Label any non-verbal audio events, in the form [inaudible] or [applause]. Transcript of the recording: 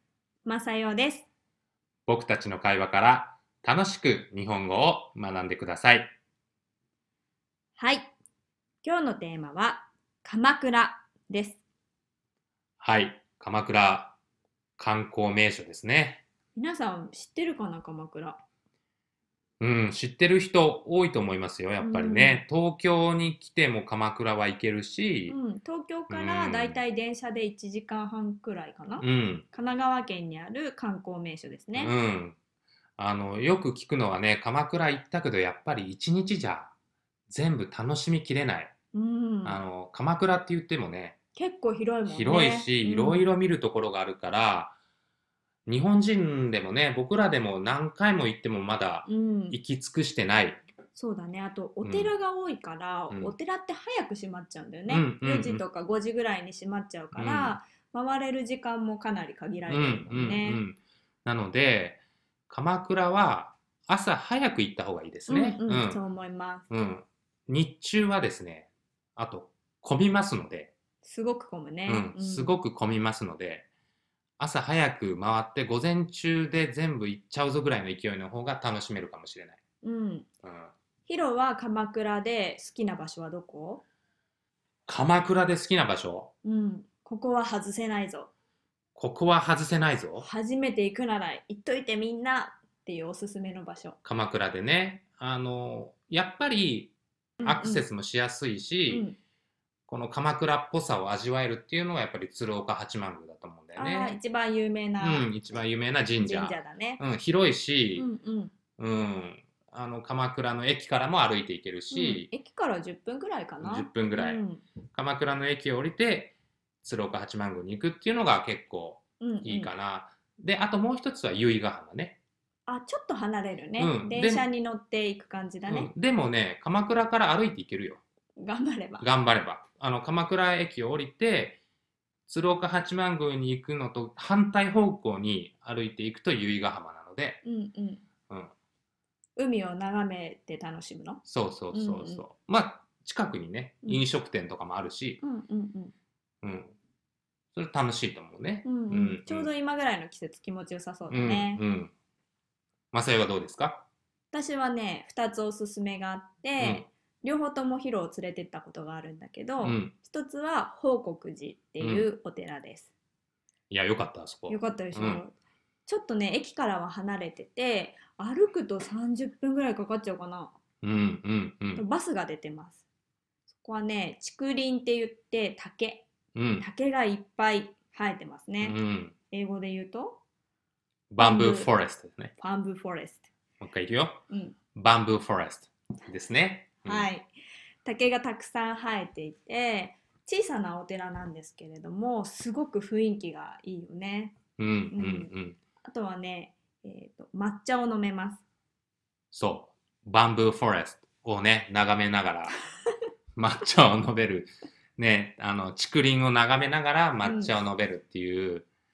まさようです。僕たちの会話から楽しく日本語を学んでください。はい。今日のテーマは、鎌倉です。はい、鎌倉観光名所ですね。皆さん知ってるかな、鎌倉。うん、知ってる人多いと思いますよ、やっぱりね。東京に来ても鎌倉は行けるし、うん、東京からだいたい電車で1時間半くらいかな。う神ん、奈川県にある観光名所ですうね。ん。あの、よく聞くのはね、鎌倉行ったけどやっぱり一日じゃ全部楽しみきれない。うん。あの、鎌倉って言ってもね、結構広いもんね。広いし、いろいろ見るところがあるから、日本人でもね、僕らでも何回も行ってもまだうん。うん行き尽くしてない。そうだねあとお寺が多いから、うんお寺って早く閉まっちゃうんだよね、うんうんうん4時とか5時ぐらいに閉まっちゃうから、回れる時間もかなり限うらんれてるもうんうんね。ん。なので、鎌倉は朝早く行った方がいいですね。うんうんうそうん思います。うん日中はですね、あと混みますので、すごく混むね。うん、すごく混みますので、朝早く回って午前中で全部行っちゃうぞぐらいの勢いの方が楽しめるかもしれない。うん。うんヒロは鎌倉で好きな場所はどこ？鎌倉で好きな場所うん。ここは外せないぞ。ここは外せないぞ。初めて行くなら行っといてみんなっていうおすすめの場所。鎌倉でね。あの、やっぱりアクセスもしやすいし、うんうん。この鎌倉っぽさを味わえるっていうのはやっぱり鶴岡八幡宮だと思うんだよああね。一番有名なうん、一番有名な神神社。社だね。うん、広いしう、んうん。うん、あの、鎌倉の駅からも歩いていけるうんし、駅から10分ぐらいかな。 10分ぐらい、うん鎌倉の駅を降りて、鶴岡八幡宮に行くっていうのが結構うんうんいいかな。で、あともう一つは由比ヶ浜ね。あちょっと離れるね、うん電車に乗っていく感じだね、うん、でもね、鎌倉から歩いていけるよ。頑張れば頑張ればあの鎌倉駅を降りて鶴岡八幡宮に行くのと反対方向に歩いていくと由比ヶ浜なので、うんうんうん、海を眺めて楽しむのそうそうそうそう、うんうんまあ近くにねうん飲食店とかもあるし、うんうんうんうんそれ楽しいと思うね、うんうんちょうど今ぐらいの季節気持ちよさそうだね、うんうんマサイはどうですか私はね2つおすすめがあって、両方ともヒロを連れてったことがあるんだけど、うん一つは報国寺っていうお寺です、いやよかったあそこよかったでしょ、うんちょっとね駅からは離れてて歩くと30分ぐらいかかっちゃうかなうんうんうんバスが出てますそこはね竹林って言って竹うん竹がいっぱい生えてますうね、ん英語で言うとバンブーフォレストですねファンブフォレスもう一回いくよト、うんバンブーフォレストですね、うんはい、竹がたくさん生えていて小さなお寺なんですけれどもすごく雰囲気がいいよねうんうんうんあとはね、えー、と抹茶を飲めますそう、バンブーフォレストをね、眺めなが [laughs] ら、抹茶を飲める。ね、あの、竹林を眺めながら抹茶を飲めるっていう、